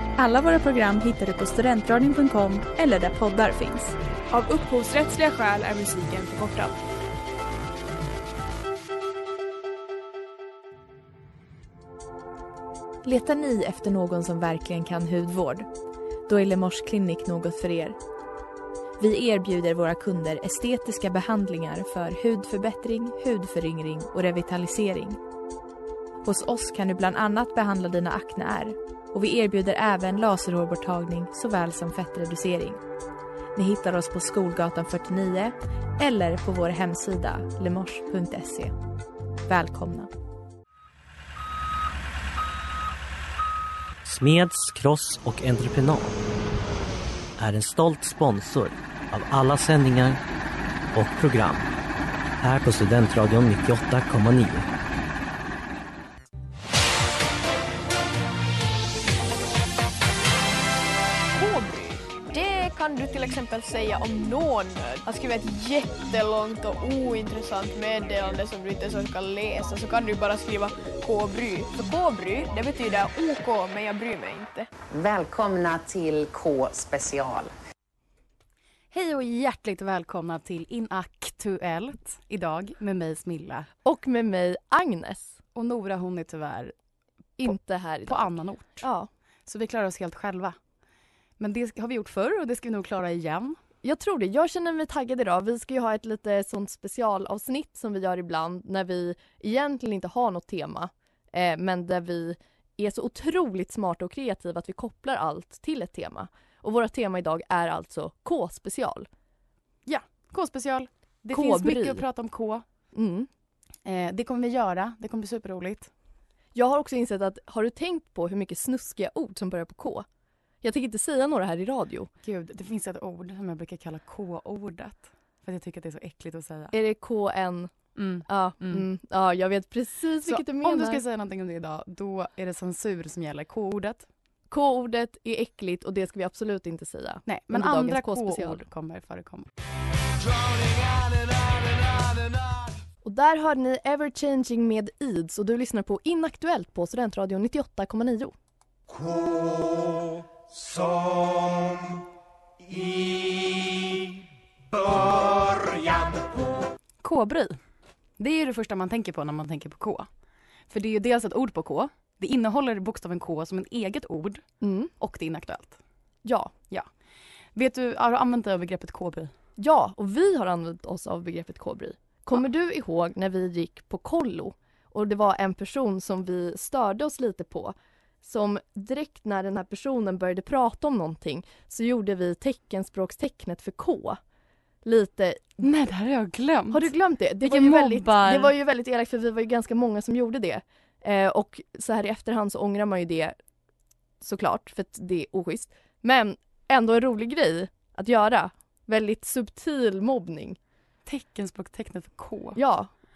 Alla våra program hittar du på studentradion.com eller där poddar finns. Av upphovsrättsliga skäl är musiken förkortad. Letar ni efter någon som verkligen kan hudvård? Då är Lemors Clinic något för er. Vi erbjuder våra kunder estetiska behandlingar för hudförbättring, hudföryngring och revitalisering. Hos oss kan du bland annat behandla dina akneär och vi erbjuder även laserhårborttagning såväl som fettreducering. Ni hittar oss på Skolgatan 49 eller på vår hemsida lemors.se. Välkomna! Smeds, Cross och Entreprenad är en stolt sponsor av alla sändningar och program här på Studentradion 98,9. Hobby. Det kan du till exempel säga om nålnöd. Att skriva ett jättelångt och ointressant meddelande som du inte ens ska läsa så kan du bara skriva K-bry. För K-bry, det betyder OK men jag bryr mig inte. Välkomna till K special. Hej och hjärtligt välkomna till Inaktuellt idag med mig Smilla. Och med mig Agnes. Och Nora hon är tyvärr Inte här på idag. annan ort. Ja. Så vi klarar oss helt själva. Men det har vi gjort förr och det ska vi nog klara igen. Jag tror det. Jag känner mig taggad idag. Vi ska ju ha ett lite sånt specialavsnitt som vi gör ibland när vi egentligen inte har något tema. Eh, men där vi är så otroligt smarta och kreativa att vi kopplar allt till ett tema. Och våra tema idag är alltså K-special. K-special. Det K-bry. finns mycket att prata om K. Mm. Eh, det kommer vi göra. Det kommer bli superroligt. Jag har också insett att, har du tänkt på hur mycket snuskiga ord som börjar på K? Jag tänker inte säga några här i radio. Gud, det finns ett ord som jag brukar kalla K-ordet. För att jag tycker att det är så äckligt att säga. Är det KN? Mm. Ja, Mm. mm. ja jag vet precis Så vilket du menar. om du ska säga någonting om det idag, då är det censur som gäller. K-ordet. K-ordet är äckligt och det ska vi absolut inte säga. Nej, men Under dagens andra K-special. K-ord kommer förekomma. Och där hörde ni Ever Changing med Ids och du lyssnar på Inaktuellt på Studentradion 98,9. K-bry. Det är ju det första man tänker på när man tänker på K. För det är ju dels ett ord på K. Det innehåller bokstaven K som ett eget ord Mm. och det är inaktuellt. Ja, Vet du, har du använt dig av begreppet K-bry? ja, och vi har använt oss av begreppet kobry. Kommer du ihåg när vi gick på kollo och det var en person som vi störde oss lite på som direkt när den här personen började prata om någonting så gjorde vi teckenspråkstecknet för K. Lite Nej, det här har jag glömt. Har du glömt Mm. det? Det var, Vilken ju väldigt, mobbar. det var ju väldigt elakt för vi var ju ganska många som gjorde det. Eh, och så här i efterhand så ångrar man ju det såklart för att det är oschysst. Men ändå en rolig grej att göra. Väldigt subtil mobbning. Teckenspråkstecknet för K. Ja,